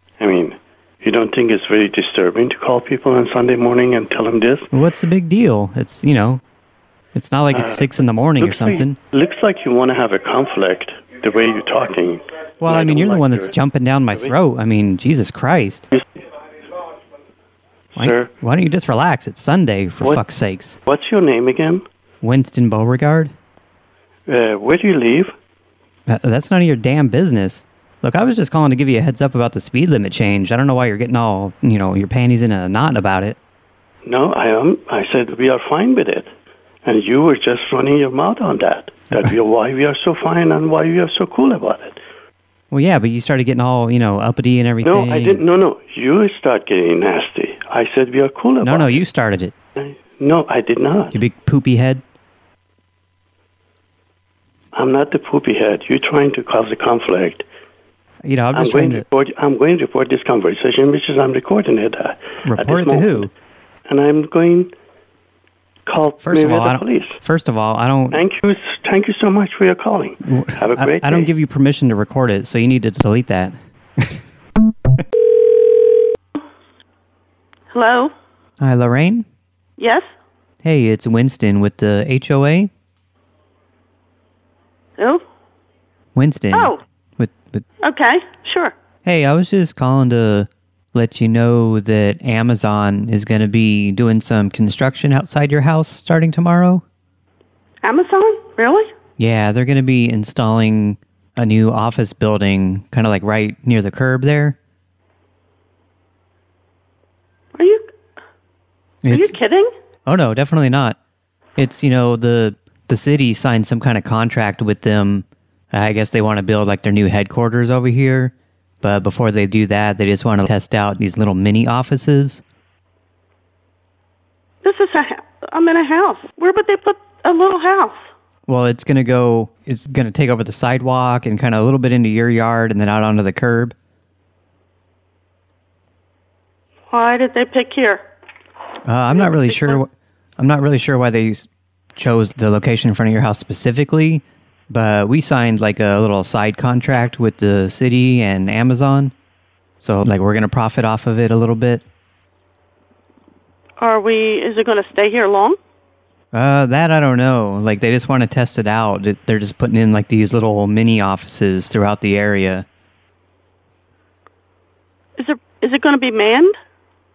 I mean, you don't think it's very disturbing to call people on Sunday morning and tell them this? What's the big deal? It's, you know, it's not like it's Uh, 6 in the morning or looks like- something. looks like you want to have a conflict the way you're talking. Well, I, mean, you're the one that's to- jumping down my throat. I mean, Jesus Christ. Why, why don't you just relax? It's Sunday, for What- fuck's sakes. What's your name again? Winston Beauregard? Uh, where do you live? Uh, That's none of your damn business. Look, I was just calling to give you a heads up about the speed limit change. I don't know why you're getting all, you know, your panties in a knot about it. No, I am. I said we are fine with it, and you were just running your mouth on that. That we are why we are so fine and why we are so cool about it. Well, yeah, but you started getting all, you know, uppity and everything. No, I didn't. No, no. You start getting nasty. I said we are cool No, about no, you started it. it. No, I did not. You big poopy head. I'm not the poopy head. You're trying to cause a conflict. You know, I'm just going trying to report. I'm going to report this conversation because I'm recording it. uh, report it to who? and I'm going call First maybe of all, the I police. don't, first of all, I don't. Thank you, thank you so much for your calling. Have a I, great I don't day. give you permission to record it, so you need to delete that. Hello? Hi, Lorraine. Yes? Hey, it's Winston with the HOA. Who? Winston. Oh, With, with okay. Sure. Hey, I was just calling to let you know that Amazon is going to be doing some construction outside your house starting tomorrow. Amazon? Really? Yeah, they're going to be installing a new office building kind of like right near the curb there. Are you Are It's- you kidding? Oh no, definitely not. It's you know the the city signed some kind of contract with them. I guess they want to build like their new headquarters over here, but before they do that, they just want to test out these little mini offices. This is a hou- I'm in a house. Where would they put a little house? Well, it's going to go it's going to take over the sidewalk and kind of a little bit into your yard and then out onto the curb. Why did they pick here? Uh, I'm not really sure wh- I'm not really sure why they s- chose the location in front of your house specifically, but we signed like a little side contract with the city and Amazon. So like we're going to profit off of it a little bit. Are we is it going to stay here long? Uh, that I don't know. Like they just want to test it out. It- They're just putting in like these little mini offices throughout the area. Is it is it going to be manned?